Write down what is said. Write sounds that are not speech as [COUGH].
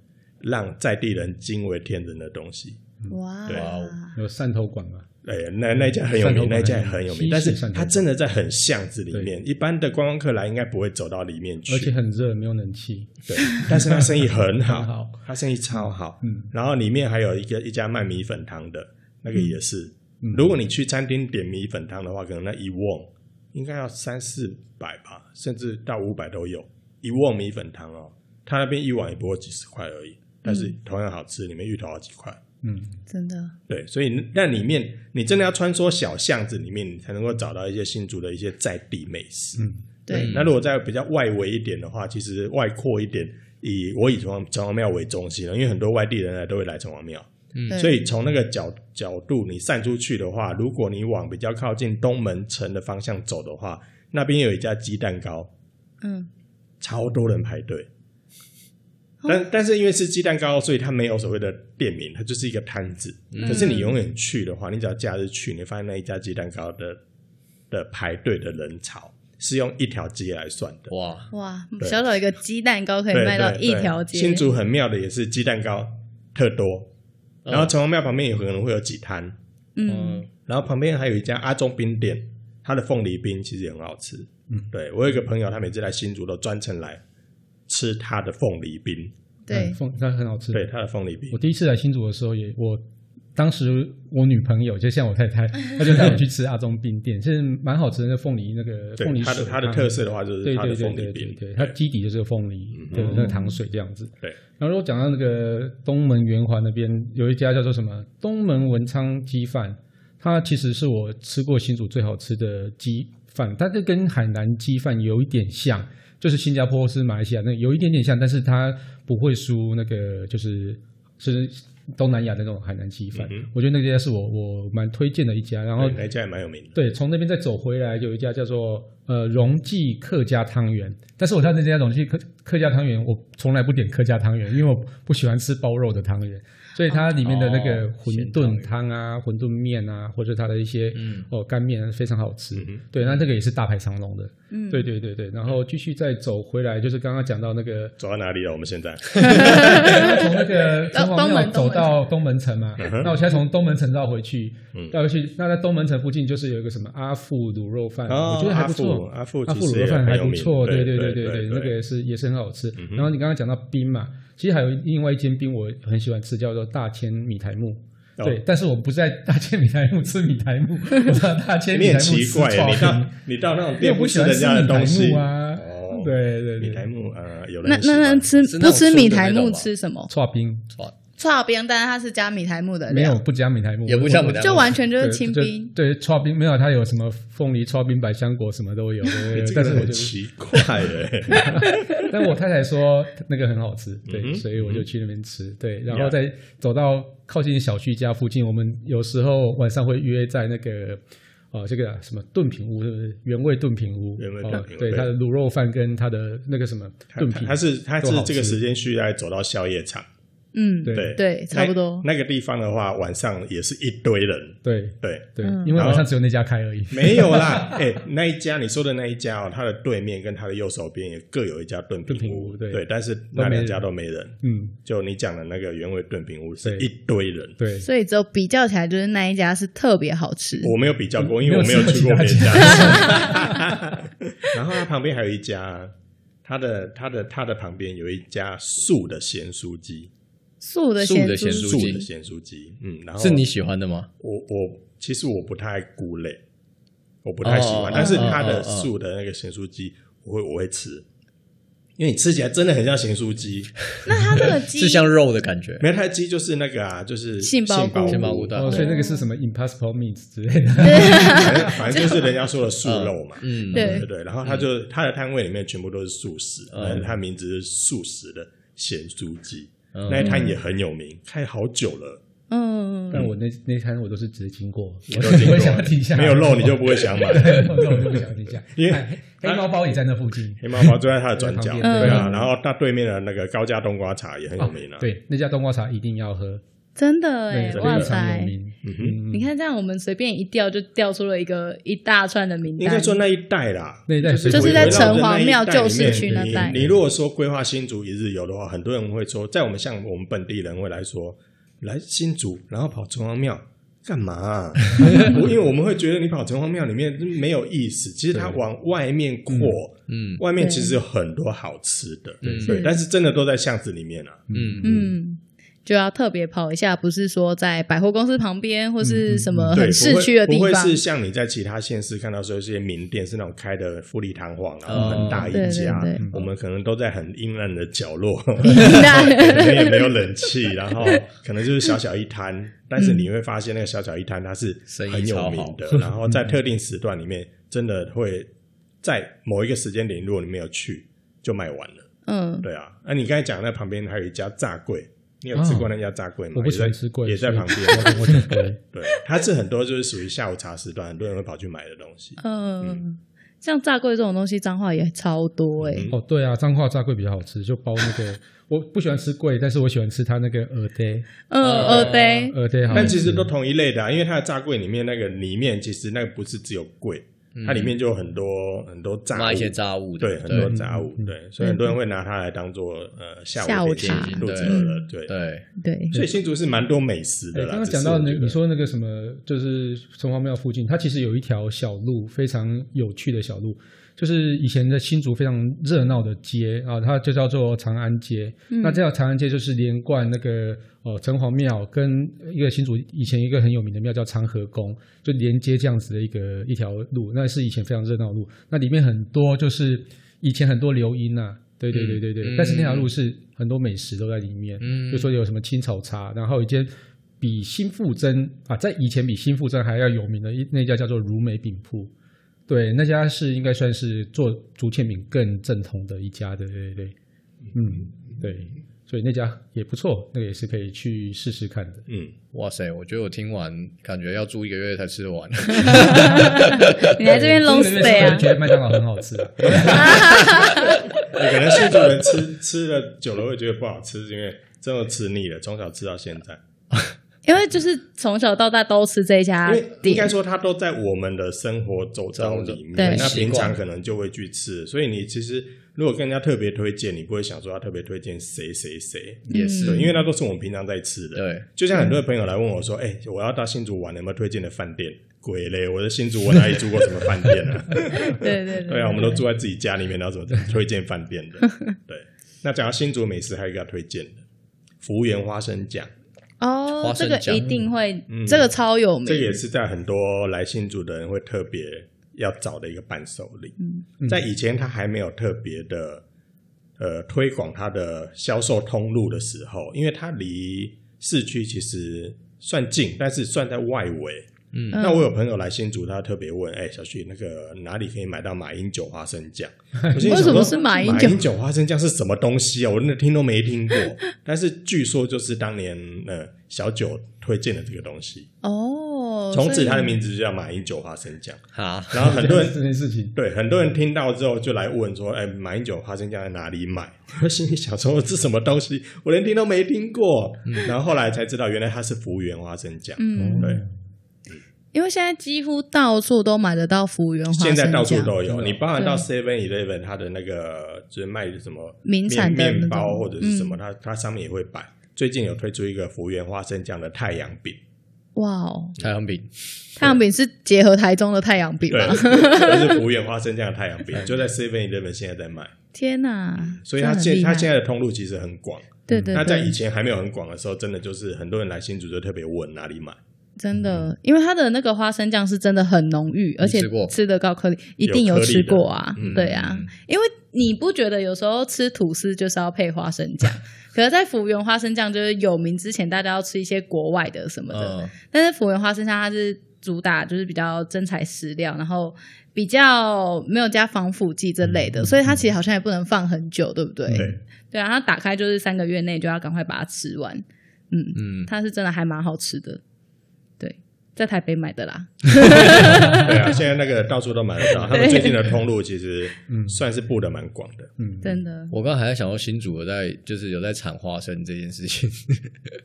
让在地人惊为天人的东西。哇，对啊有汕头馆嘛，哎，那那一家很有汕头名，馆那一家也很有西式名，但是汕头它馆真的在很巷子里面，一般的观光客来应该不会走到里面去。而且很热，没有冷气。对，但是他生意很好， [LAUGHS] 很好他生意超好。嗯然后里面还有一个一家卖米粉汤的，那个也是，嗯如果你去餐厅点米粉汤的话，可能那一瓮应该要三四百吧，甚至到五百都有。一瓮米粉汤哦，他那边一碗也不过几十块而已，但是同样好吃，里面芋头好几块。嗯，真的，对，所以那里面你真的要穿梭小巷子里面，你才能够找到一些新竹的一些在地美食。嗯对，那如果在比较外围一点的话，其实外扩一点，以我以城隍城隍庙为中心了，因为很多外地人来都会来城隍庙，对所以从那个角角度你散出去的话，如果你往比较靠近东门城的方向走的话，那边有一家鸡蛋糕，嗯，超多人排队。哦但但是因为是鸡蛋糕，所以它没有所谓的店名，它就是一个摊子。嗯可是你永远去的话，你只要假日去，你会发现那一家鸡蛋糕的的排队的人潮是用一条街来算的。哇，哇，对小小一个鸡蛋糕可以对卖到对一对条街，新竹很妙的也是鸡蛋糕特多，嗯然后城隍庙旁边有可能会有几摊，嗯，嗯然后旁边还有一家阿中冰店，它的凤梨冰其实也很好吃。嗯对我有一个朋友，他每次来新竹都专程来吃他的凤梨冰，对嗯，凤那很好吃。对他的凤梨冰我。第一次来新竹的时候也，我当时我女朋友就像我太 [LAUGHS] 太，她就带我去吃阿中冰店，是蛮好吃的，那凤梨那个凤对梨它的水它的汤特色的话，就是对它的对对凤梨对对冰。对，它基底就是个凤梨嗯的那个糖水这样子。对然后如果讲到那个东门圆环那边有一家叫做什么东门文昌鸡饭，它其实是我吃过新竹最好吃的鸡饭，它这跟海南鸡饭有一点像，就是新加坡或是马来西亚那有一点点像，但是它不会输那个就是是东南亚的那种海南鸡饭。嗯哼我觉得那家是我我蛮推荐的一家，然后对那一家也蛮有名的。对，从那边再走回来，有一家叫做呃荣记客家汤圆，但是我到那家荣记客客家汤圆，我从来不点客家汤圆，因为我不喜欢吃包肉的汤圆，所以它里面的那个哦馄咸汤饨圆汤啊、馄饨面啊，或者它的一些、嗯哦干面啊非常好吃。嗯哼对，那这个也是大排长龙的。嗯对对对对，然后继续再走回来，就是刚刚讲到那个走到哪里了？我们现在从 [LAUGHS] 那个城东隍门东庙走门到东门城嘛，嗯哼那我现在从东门城绕回去嗯，绕回去，那在东门城附近就是有一个什么阿富卤肉饭，哦我觉得还不错，阿富阿富阿其富实卤肉也饭很还有不名错，对对对对对对那个也是也是很好吃嗯。哼然后你刚刚讲到冰嘛，其实还有另外一间冰我很喜欢吃，叫做大千米苔木。哦对，但是我不在大千米苔木吃米苔 [LAUGHS] 木，我到大千你米苔很木奇吃怪耶，炒你到冰你到那种因为店我不不喜吃欢人吃家的米苔东西木啊哦。对对米对，苔木呃，有人那很喜那欢那吃是那不种吃素米的苔那种木吧吃什么？炒冰哇，炒冰，但是它是加米苔哎木的没料啊有，不加米苔木，也不加米苔木就完全就是清对冰。就对，刨冰没有，它有什么凤梨刨冰、百香果什么都有。对对对 [LAUGHS] 这但个是人我很就，奇怪 [LAUGHS] 哎，但我太太说那个很好吃，对，嗯哼所以我就去那边吃。对，然后 Yeah 再走到靠近小区家附近，我们有时候晚上会约在那个。呃，这个啊什么炖品屋，是不是原味炖品屋？原味哦炖品屋对，对它的卤肉饭跟它的那个什么炖品，他是他都是好这个吃时间序来走到宵夜场，嗯，对对对，差不多。那。那个地方的话，晚上也是一堆人，对对，对，嗯因为晚上只有那家开而已。 [LAUGHS] 没有啦，哎、那一家你说的那一家哦，它的对面跟它的右手边也各有一家炖炖品品屋对但是那没两人家都没人。嗯，就你讲的那个原味炖品屋是对一堆人，对，所以只有比较起来，就是那一家是特别好吃。我没有比较过，因为我没有去过别家。 [LAUGHS] [LAUGHS] 然后它旁边还有一家，它的它的它的旁边有一家素的咸酥鸡，素的素的咸咸酥素鸡的咸酥鸡，嗯，然后是你喜欢的吗？我我其实我不太爱菇类，我不太喜欢，哦但是哦它的哦哦素的那个咸酥鸡，我会我会吃，因为你吃起来真的很像咸酥鸡，那它这个鸡是像肉的感觉，没有它的鸡就是那个啊，就是杏鲍菇杏鲍菇对哦，所以那个是什么 Impossible Meat 之类的。反正反正就是人家说的素肉嘛， [LAUGHS] 嗯，对对对，然后他就他的摊位里面全部都是素食，嗯但是他名字是素食的咸酥鸡，嗯那一摊也很有名，开好久了，嗯，但我那那餐我都是直接经过，你我都就经不过会想停下来。没有肉你就不会想 [LAUGHS] 买。对，没有肉我就不想停下来。因为啊哎黑猫包也在那附近，黑猫包就在它的转角，在旁对边啊，嗯然后那对面的那个高价冬瓜茶也很有哦名啊，哦对，那家冬瓜茶一定要喝，真的哎对，，哇非常有塞！名。嗯哼嗯，你看这样，我们随便一调就调出了一个一大串的名应该单。说那一带啦，那一带水果就是在城隍庙旧旧市区那带你你如果说规划新竹一日游的话，很多人会说，在我们像我们本地人会来说，来新竹，然后跑城隍庙干嘛啊、 [LAUGHS] 我因为我们会觉得你跑城隍庙里面没有意思，其实它对往外面扩，嗯外面其实有很多好吃的，嗯对，是但是真的都在巷子里面啊。嗯，嗯，就要特别跑一下，不是说在百货公司旁边或是什么对，很市区的地不会方不会是像你在其他县市看到说一些名店是那种开的富丽堂皇，然后很大一家，哦对对我们可能都在很阴暗的角 [LAUGHS] 落，可那能也没有冷气，然后可能就是小小一 [LAUGHS] 摊，但嗯是你会发现那个小小一摊它是生意很有名 [LAUGHS] 的，然后嗯在特定时段里面，真的会在某一个时间点，如果你没有去，就卖完了。嗯，对啊，那、你刚才讲那旁边还有一家炸柜，你有吃过那家炸柜吗？哦我不喜欢也在吃贵，也在旁边。 [LAUGHS] 边。我讲对，对，它是很多就是属于下午茶时段，很多人会跑去买的东西。嗯，像炸柜这种东西，脏话也超多哎、嗯哦对啊，彰化炸桂比较好吃，就包那个我不喜欢吃桂，但是我喜欢吃它那个耳呆，嗯，二杯，耳呆好吃。但其实都同一类的、啊，因为它的炸柜里面那个里面其实那个不是只有柜，它里面就有很多很多炸卖物一些杂物的，对，很多嗯杂物，嗯对，所以很多人会拿它来当做呃下下午午茶点心肚子对饿了，对。对，对，所以新竹是蛮多美食哎的啦。刚刚只是讲到我那觉你得说那个什么，就是城隍庙附近，它其实有一条小路，非常有趣的小路，就是以前的新竹非常热闹的街啊，它就叫做长安街。嗯那这条长安街就是连贯那个哦城隍庙跟一个新竹以前一个很有名的庙叫长和宫，就连接这样子的一个一条路，那是以前非常热闹的路。那里面很多就是以前很多流音呐、对对对对对，嗯但是那条路是很多美食都在里面，嗯就说有什么青草茶，然后一间比新富珍啊，在以前比新富珍还要有名的一那家叫做如美饼铺，对，那家是应该算是做竹签饼更正统的一家的，对对对，嗯，对，所以那家也不错，那个也是可以去试试看的。嗯，哇塞，我觉得我听完感觉要住一个月才吃完，嗯你来这边 long 这个里面是 stay 啊觉，得麦当劳很好吃啊，对可能新竹人吃 [LAUGHS] 吃了久了会觉得不好吃，是因为真的吃腻了，从小吃到现在。因为就是从小到大都吃这家因为应该店，说它都在我们的生活周遭里对面，那习平惯常可能就会去吃，所以你其实如果跟人家特别推荐，你不会想说要特别推荐谁谁谁，也是对，因为那都是我们平常在吃的。对，就像很多朋友来问我说：“哎、我要到新竹玩，有没有推荐的饭店？”鬼嘞！我在新竹我哪里住过什么饭店啊？ [LAUGHS] 对对对啊，我们都住在自己家里面，然后怎么推荐饭店的？对，那讲到新竹美食，还有一个要推荐的，服务员花生酱。哦，花这生个酱一定会，嗯这个超有名，这个也是在很多来新竹的人会特别要找的一个伴手礼。嗯在以前他还没有特别的呃推广它的销售通路的时候，因为它离市区其实算近，但是算在外围。嗯那我有朋友来新竹，他特别问：“哎、小旭，那个哪里可以买到马英九花生酱？”我心为里想什么说是马英马九英九花生酱是什么东西啊？我真的听都没听过。但是据说就是当年呃小九推荐的这个东西，哦，从所此以它的名字就叫马英九花生酱。好，然后很多人 [LAUGHS] 这件事 [LAUGHS] 情，对，很多人听到之后就来问说：“哎、马英九花生酱在哪里买？” [LAUGHS] 我心里想说：“这什么东西？我连听都没听过。然后后来才知道，原来它是服务员花生酱。嗯，对，因为现在几乎到处都买得到服务员花生现酱，在到处都真有，的你包含到对 Seven Eleven 它的那个就是卖什么名面产的那面种嗯包或者是什么，它它上面也会摆。最近有推出一个服务员花生酱的太阳 [LAUGHS] 饼，哇哦，太阳饼，太阳饼是结合台中的太阳饼对，吗？就是服务员花生酱的太阳饼，就在 Seven Eleven 现在在卖，天哪！所以这它很现厉它害现在的通路其实很广。对对，那在对以前还没有很广的时候，真的就是很多人来新竹就特别问哪 [LAUGHS] 里买，真的，因为它的那个花生酱是真的很浓郁，而且吃过吃的高颗粒，一定有吃过啊，嗯对啊，因为你不觉得有时候吃吐司就是要配花生酱，可是，在福源花生酱就是有名之前，大家要吃一些国外的什么的，嗯，但是福源花生酱它是主打就是比较真材实料，然后比较没有加防腐剂这类的，所以它其实好像也不能放很久，对不对？对，对啊，它打开就是三个月内就要赶快把它吃完。嗯，嗯，它是真的还蛮好吃的，对，在台北买的啦。对啊，现在那个到处都买 [LAUGHS] 得到。他们最近的通路其实嗯算是布的蛮广的，嗯，真的，我刚刚还在想说新竹有在就是有在产花生这件事情，